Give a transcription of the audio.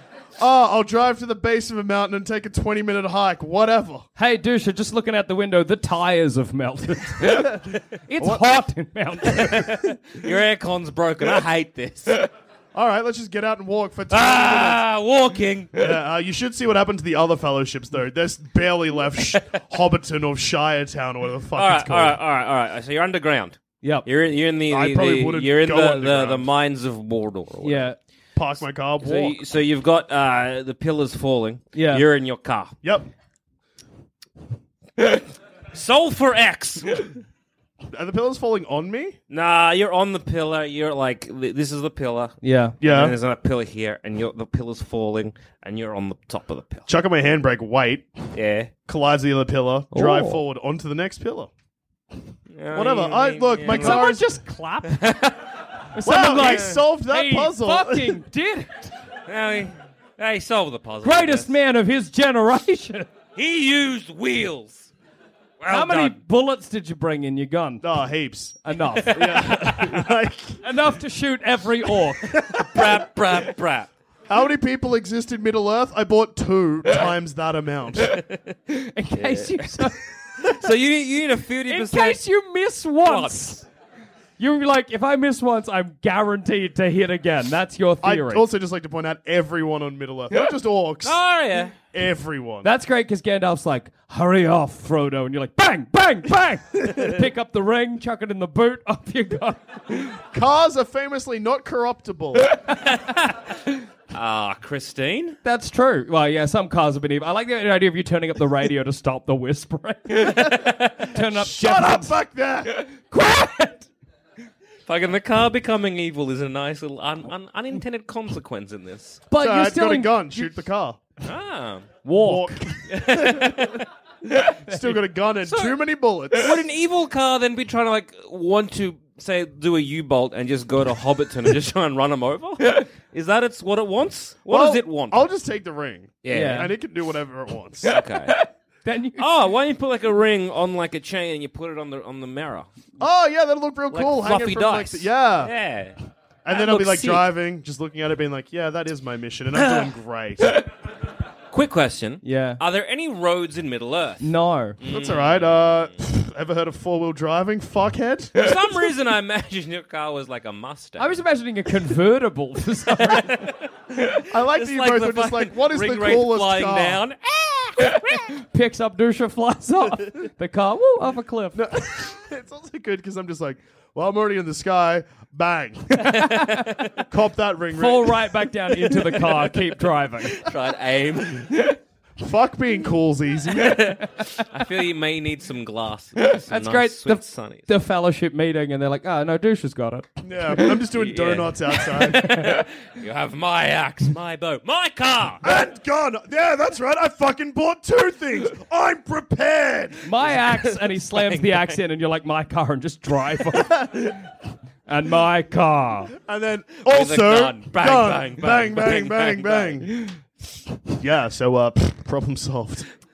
Oh, I'll drive to the base of a mountain and take a 20 minute hike, whatever. Hey, Dusha, just looking out the window, the tires have melted. it's hot in Mount. Your aircon's broken. I hate this. All right, let's just get out and walk for 20 minutes. Ah, walking. Yeah, uh, you should see what happened to the other fellowships, though. There's barely left Sh- Hobbiton or Shire Town or whatever the fuck all it's right, all called. right, all right, all right. So you're underground. Yep. You're in, you're in the, I the- probably the- wouldn't you're in go the, the, underground. the mines of Mordor. or whatever. Yeah. Park my car, walk. So, you, so you've got uh, the pillars falling. Yeah. You're in your car. yep. Sulfur X. Are the pillars falling on me? nah, you're on the pillar. You're like th- this is the pillar. Yeah. And Yeah. then there's another pillar here, and you're, the pillar's falling, and you're on the top of the pillar. Chuck on my handbrake, wait, Yeah. collides with the other pillar, drive Oh. forward onto the next pillar. Whatever. I look, my Can car someone is just clap? Wow, someone like, like- solved that he puzzle. fucking did it. Hey, hey, solve the puzzle. I Greatest guess. man of his generation. He used wheels. Well How many done. bullets did you bring in your gun? oh, heaps. Enough. like, Enough to shoot every orc. brap brap brap? how many people exist in Middle Earth? I bought two times that amount. In case you so, So you you need a fifty In percent. case you miss once. You're like, if I miss once, I'm guaranteed to hit again. That's your I theory. also just like to point out everyone on Middle Earth, not just orcs, Oh yeah. everyone. That's great because Gandalf's like, hurry off, Frodo. And you're like, bang, bang, bang. Pick up the ring, chuck it in the boot, up you go. Cars are famously not corruptible. Ah, Christine. That's true. Well, yeah, some cars have been evil. I like the idea of you turning up the radio to stop the whispering. Turn up Shut up, Jefferson's- fuck that. Quiet! Fucking the car becoming evil is a nice little un, un, unintended consequence in this. But So you're I've still got a in- gun. Shoot the car. Ah. Walk. Walk. Still got a gun and too many bullets. Would an evil car then be trying to like want to say do a U bolt and just go to Hobbiton and just try and run him over? Is that it's what it wants? What Well, does it want? I'll just take the ring. Yeah. And it can do whatever it wants. Okay. Then you oh, why don't you put like a ring on like a chain and you put it on the on the mirror? oh, yeah, that'll look real Like cool. hanging fluffy from, like, dice. the- yeah. Yeah. And That then I'll be looks like sick. driving, just looking at it, being like, yeah, that is my mission, and I'm doing great. That's Quick question. Yeah. Are there any roads in Middle Earth? Uh, No. all right. Uh, ever heard of four wheel driving? Fuckhead. For some reason, I imagine your car was like a Mustang. I was imagining a convertible for some reason. I like that Just you both the are just fucking like, what is the ring wraith coolest flying car? Ah! down? Picks up Dusha, flies off. The car, woo, off a cliff. it's also good because I'm just like, well, I'm already in the sky. Bang. Cop that ring. Fall ring. right back down into the car, keep driving. Try and aim. Fuck being cool's easy. yeah, I feel you may need some glasses. That's That's nice, great. Sweet The- sunnies. The fellowship meeting, and they're like, oh, no, Dusha's got it. I'm just doing Yeah. donuts outside. you have my axe, my bow, my car. and gun. Yeah, that's right. I fucking bought two things. I'm prepared. My axe, and he slams the axe in, and you're like, my car, and just drive off. and my car. And then a also gun. Bang, gun. bang, bang, bang, bang, bang, bang, bang. yeah. So uh, problem solved.